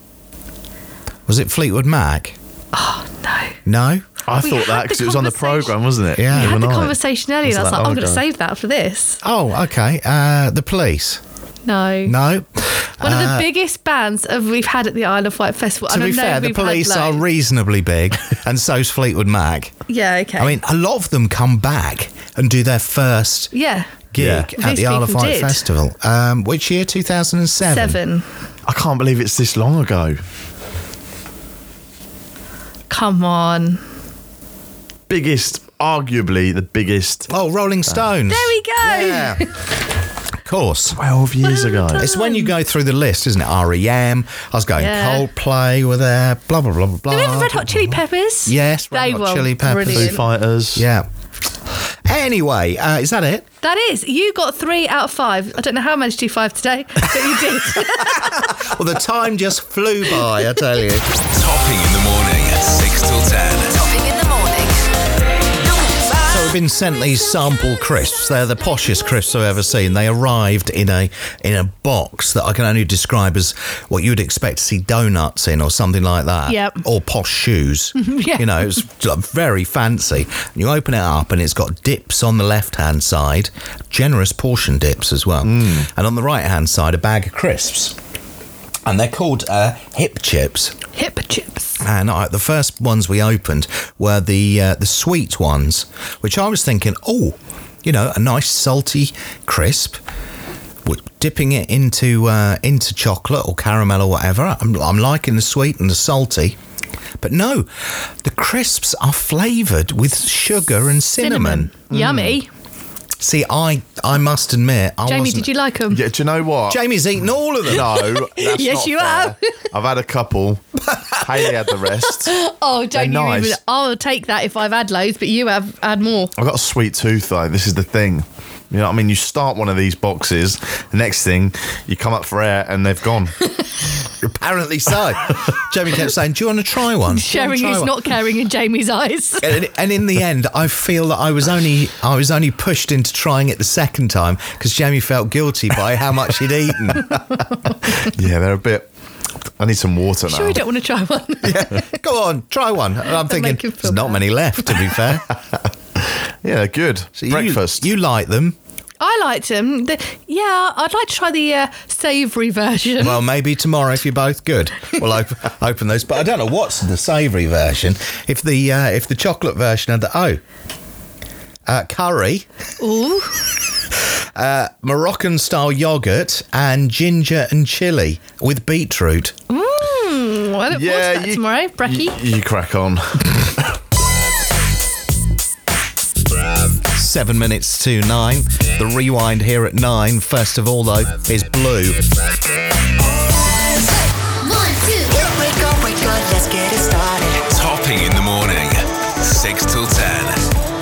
Was it Fleetwood Mac? No. No. I We thought had that the because it was on the conversation. programme, wasn't it? Yeah. I We had the Overnight. conversation earlier and I was like, I'm going to God. save that for this. Oh, okay. Uh, the police. No. No. One of Uh, the biggest bands of we've had at the Isle of Wight Festival. To and be I know fair, the we've had, police are like- reasonably big, and so's Fleetwood Mac. Yeah, okay. I mean, a lot of them come back and do their first yeah. gig Yeah. at These the Isle of people Wight did. Festival. Um, which year? Two thousand and Seven. I can't believe it's this long ago. Come on. Biggest, arguably the biggest. Oh, Rolling Stones. There we go. Yeah. course. 12 years ago. It's when you go through the list, isn't it? REM. I was going Yeah. Coldplay with there. Blah blah blah blah blah. Remember Red Hot Chili Peppers? Yes, Red they Hot were Chili Peppers. Foo Brilliant. Fighters. Yeah. Anyway, uh, is that it? That is. You got three out of five. I don't know how I managed to do five today, but you did. Well, the time just flew by. I tell you. Topping in the morning, 6 till 10. Topping in the morning. So we've been sent these sample crisps. They're the poshest crisps I've ever seen. They arrived in a in a box that I can only describe as what you'd expect to see donuts in or something like that. Yep. Or posh shoes. Yeah. You know, it's like very fancy. And you open it up and it's got dips on the left hand side, generous portion dips as well. And on the right hand side a bag of crisps. And they're called uh, hip chips. Hip chips. And I, the first ones we opened were the uh, the sweet ones, which I was thinking, oh, you know, a nice salty crisp. We're Dipping it into uh, into chocolate or caramel or whatever, I'm, I'm liking the sweet and the salty, but no, the crisps are flavoured with sugar and cinnamon. Mm. Yummy. See, I I must admit, I Jamie, wasn't. did you like them? Yeah, do you know what? Jamie's eaten all of them. No, that's Yes, not you fair. have. I've had a couple. Haley had the rest. Oh, They're don't you nice. even? I'll take that if I've had loads, but you have had more. I've got a sweet tooth though. This is the thing. You know, what I mean, you start one of these boxes. The next thing, you come up for air, and they've gone. Apparently so. Jamie kept saying, "Do you want to try one?" Do you wanna Sharing try is one?" not caring in Jamie's eyes. and, and in the end, I feel that I was only I was only pushed into trying it the second time because Jamie felt guilty by how much he'd eaten. yeah, they're a bit. I need some water now. Sure, you don't want to try one. Go on, try one. And I'm thinking make him feel there's not bad. many left. To be fair, Yeah, they're good. So you- Breakfast. You, like them? I liked them. The- yeah, I'd like to try the uh, savoury version. Well, maybe tomorrow if you're both good, we'll op- open those. But I don't know what's in the savoury version. If the uh, if the chocolate version had the oh. Uh, curry, Uh, Ooh, Moroccan style yogurt, and ginger and chili with beetroot. well, Hmm, I look forward to that tomorrow, Brecky. You, you crack on. Seven minutes to nine. The rewind here at nine. First of all, though, is Blue. Oh.